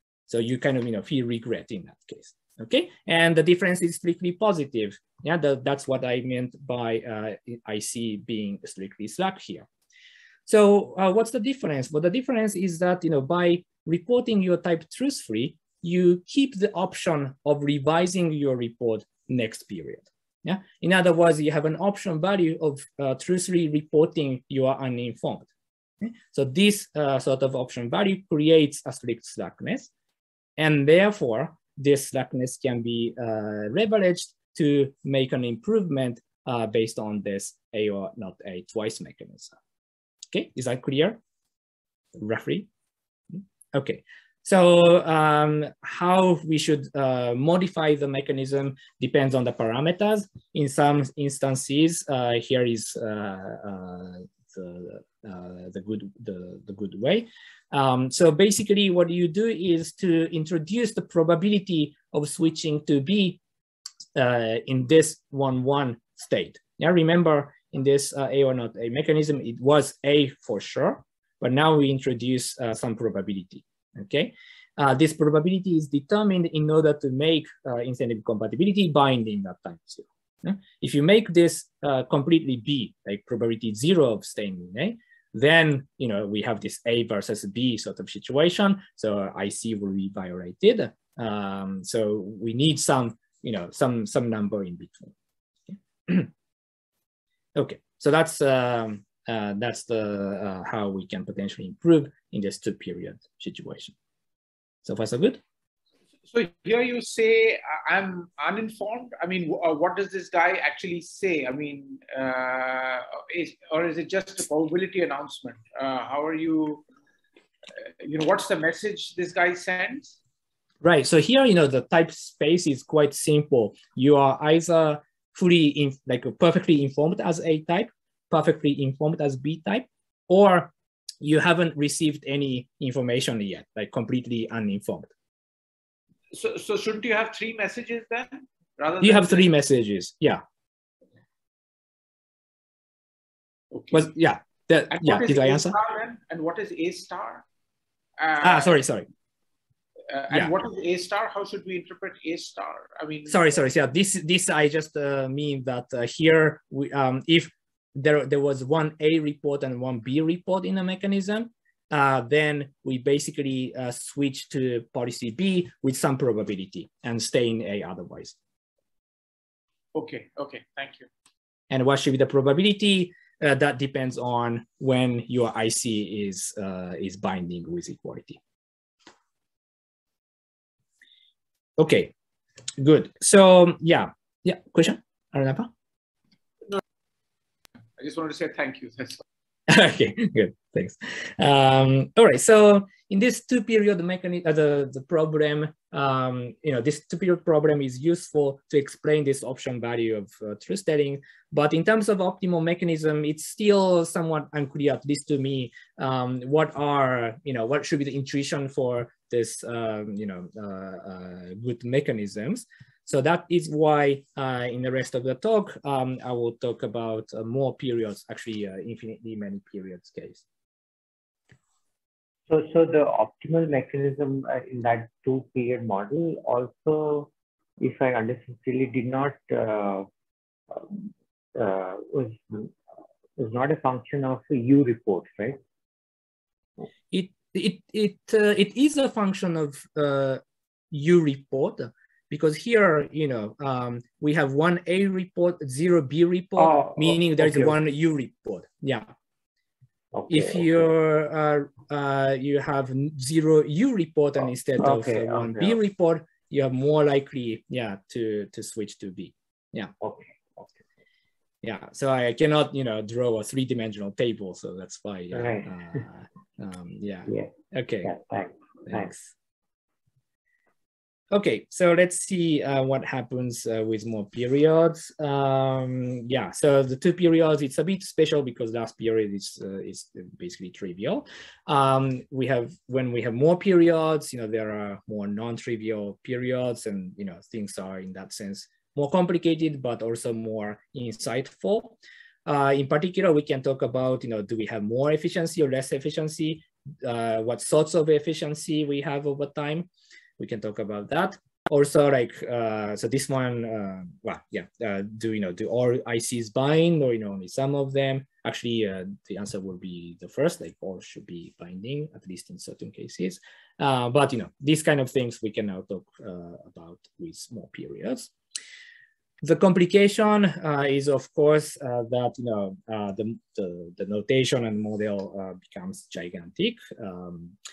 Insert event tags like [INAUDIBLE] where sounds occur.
So you kind of you know feel regret in that case. Okay. And the difference is strictly positive. Yeah, the, that's what I meant by uh, IC being strictly slack here. So uh, what's the difference? Well, the difference is that you know by reporting your type truthfully, you keep the option of revising your report next period. Yeah. In other words, you have an option value of uh, truthfully reporting you are uninformed. Okay? So this uh, sort of option value creates a strict slackness. And therefore, this slackness can be uh, leveraged to make an improvement uh, based on this A or not A twice mechanism. Okay, is that clear? Roughly? Okay, so um, how we should uh, modify the mechanism depends on the parameters. In some instances, uh, here is uh, uh the, uh, the, good, the, the good way. Um, so basically what you do is to introduce the probability of switching to B uh, in this 1-1 state. Now remember in this A or not A mechanism, it was A for sure, but now we introduce some probability okay? Uh, this probability is determined in order to make uh, incentive compatibility binding at time zero. Yeah? If you make this uh, completely B, like probability zero of staying in A, then you know we have this A versus B sort of situation. So IC will be violated. Um, so we need some, you know, some some number in between. Okay, [CLEARS THROAT] okay. so that's um, uh, that's the uh, how we can potentially improve in this two period situation. So far, so good. So here you say I'm uninformed. I mean, uh, what does this guy actually say? I mean, uh, is, or is it just a probability announcement? Uh, how are you? Uh, you know, what's the message this guy sends? Right. So here, you know, the type space is quite simple. You are either fully in, like perfectly informed as A type, perfectly informed as B type, or you haven't received any information yet, like completely uninformed. So, so shouldn't you have three messages then? Rather you have three messages, yeah. Okay. Was yeah, that, yeah. Did I answer? And what is A star? Uh, ah, sorry, sorry. Uh, and yeah. what is A star? How should we interpret A star? I mean, sorry, sorry. Yeah, this this I just uh, mean that uh, here we um if there, there was one A report and one B report in the mechanism. Uh, then we basically uh, switch to policy B with some probability and stay in A otherwise. Okay, okay, thank you. And what should be the probability? Uh, that depends on when your IC is, uh, is binding with equality. Okay, good. So yeah, yeah, question, Aranapa? I just wanted to say thank you. [LAUGHS] okay, good, thanks. Um, all right, so in this two period mechanism, uh, the, the problem, um, you know, this two period problem is useful to explain this option value of uh, truth telling. But in terms of optimal mechanism, it's still somewhat unclear, at least to me, um, what are, you know, what should be the intuition for this, um, you know, uh, uh, good mechanisms. So that is why uh, in the rest of the talk, um, I will talk about uh, more periods, actually uh, infinitely many periods case. So, so the optimal mechanism uh, in that two period model also, if I understand clearly, did not, uh, uh, was, was not a function of U report, right? It, it, it, it is a function of U report, because here, you know, um, we have one A report, zero B report, oh, meaning there's okay. one U report. Yeah. Okay, if you're uh, uh, you have zero U report and instead okay, of uh, one B report, you are more likely, yeah, to to switch to B. Yeah. Okay. Okay. Yeah. So I cannot, you know, draw a three-dimensional table, so that's why. Yeah. Right. Uh, um, yeah. [LAUGHS] yeah. Okay. Yeah, thanks. Thanks. Okay, so let's see uh, what happens uh, with more periods. Um, yeah, so the two periods, it's a bit special because last period is, uh, is basically trivial. Um, we have, when we have more periods, you know, there are more non-trivial periods and, you know, things are in that sense more complicated, but also more insightful. Uh, in particular, we can talk about, you know, do we have more efficiency or less efficiency? Uh, what sorts of efficiency we have over time? We can talk about that. Also, like uh, so, this one, uh, well, yeah, uh, do you know do all ICs bind or you know only some of them? Actually, uh, the answer will be the first, like all should be binding at least in certain cases. Uh, but you know, these kind of things we can now talk uh, about with more periods. The complication is, of course, that you know the, the, the notation and model becomes gigantic. Um,